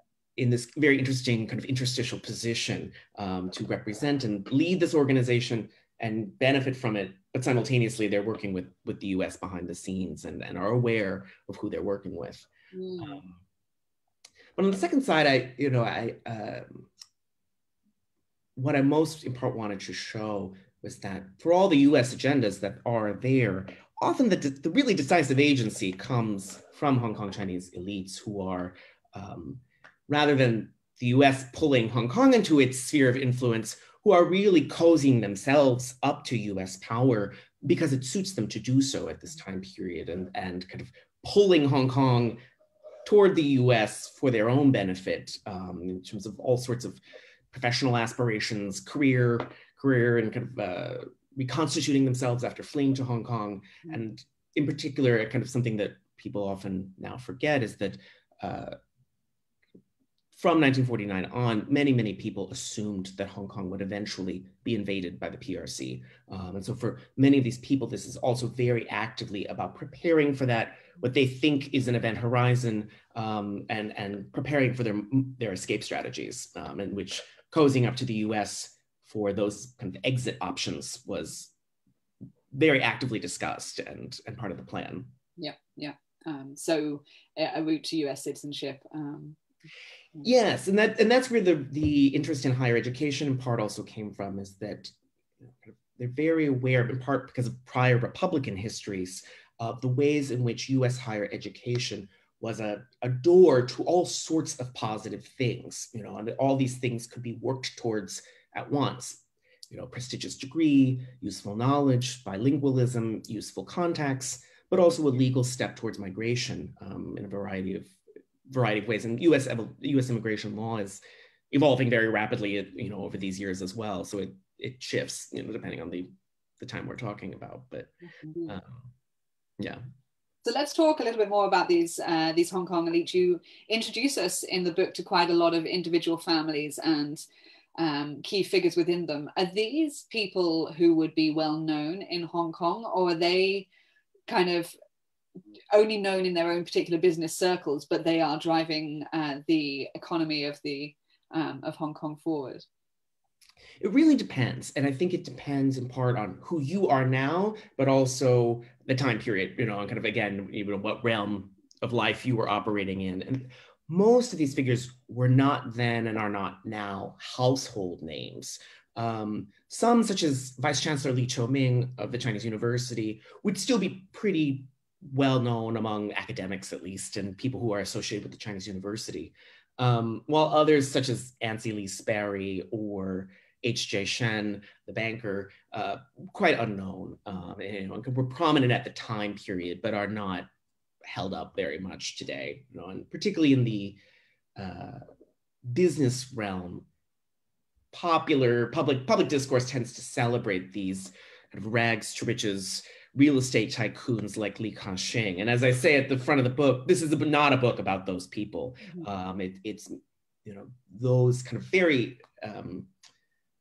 in this very interesting kind of interstitial position um, to represent and lead this organization and benefit from it but simultaneously they're working with with the us behind the scenes and, and are aware of who they're working with mm. um, but on the second side i you know i uh, what i most in part wanted to show was that for all the us agendas that are there often the, the really decisive agency comes from hong kong chinese elites who are um, rather than the us pulling hong kong into its sphere of influence who are really cozying themselves up to US power because it suits them to do so at this time period and, and kind of pulling Hong Kong toward the US for their own benefit um, in terms of all sorts of professional aspirations, career, career and kind of uh, reconstituting themselves after fleeing to Hong Kong. Mm-hmm. And in particular, kind of something that people often now forget is that uh, from 1949 on, many, many people assumed that Hong Kong would eventually be invaded by the PRC. Um, and so for many of these people, this is also very actively about preparing for that, what they think is an event horizon, um, and, and preparing for their, their escape strategies, um, in which cozying up to the US for those kind of exit options was very actively discussed and, and part of the plan. Yeah, yeah. Um, so a route to US citizenship um, Yes, and that and that's where the the interest in higher education in part also came from is that they're very aware, in part because of prior Republican histories, of the ways in which U.S. higher education was a, a door to all sorts of positive things, you know, and all these things could be worked towards at once. You know, prestigious degree, useful knowledge, bilingualism, useful contacts, but also a legal step towards migration um, in a variety of variety of ways. And U.S. U.S. immigration law is evolving very rapidly, you know, over these years as well. So it it shifts, you know, depending on the the time we're talking about. But um, yeah. So let's talk a little bit more about these uh, these Hong Kong elites. You introduce us in the book to quite a lot of individual families and um, key figures within them. Are these people who would be well known in Hong Kong, or are they kind of only known in their own particular business circles, but they are driving uh, the economy of the um, of Hong Kong forward. It really depends, and I think it depends in part on who you are now, but also the time period. You know, and kind of again, you know, what realm of life you were operating in, and most of these figures were not then and are not now household names. Um, some, such as Vice Chancellor Li Choh-ming of the Chinese University, would still be pretty well known among academics, at least, and people who are associated with the Chinese university. Um, while others, such as Ansie Lee Sperry or H.J. Shen, the banker, uh, quite unknown, um, and were prominent at the time period, but are not held up very much today. You know, and particularly in the uh, business realm, popular public public discourse tends to celebrate these kind of rags to riches real estate tycoons like Li Ka-shing. And as I say at the front of the book, this is not a book about those people. Mm-hmm. Um, it, it's you know those kind of very um,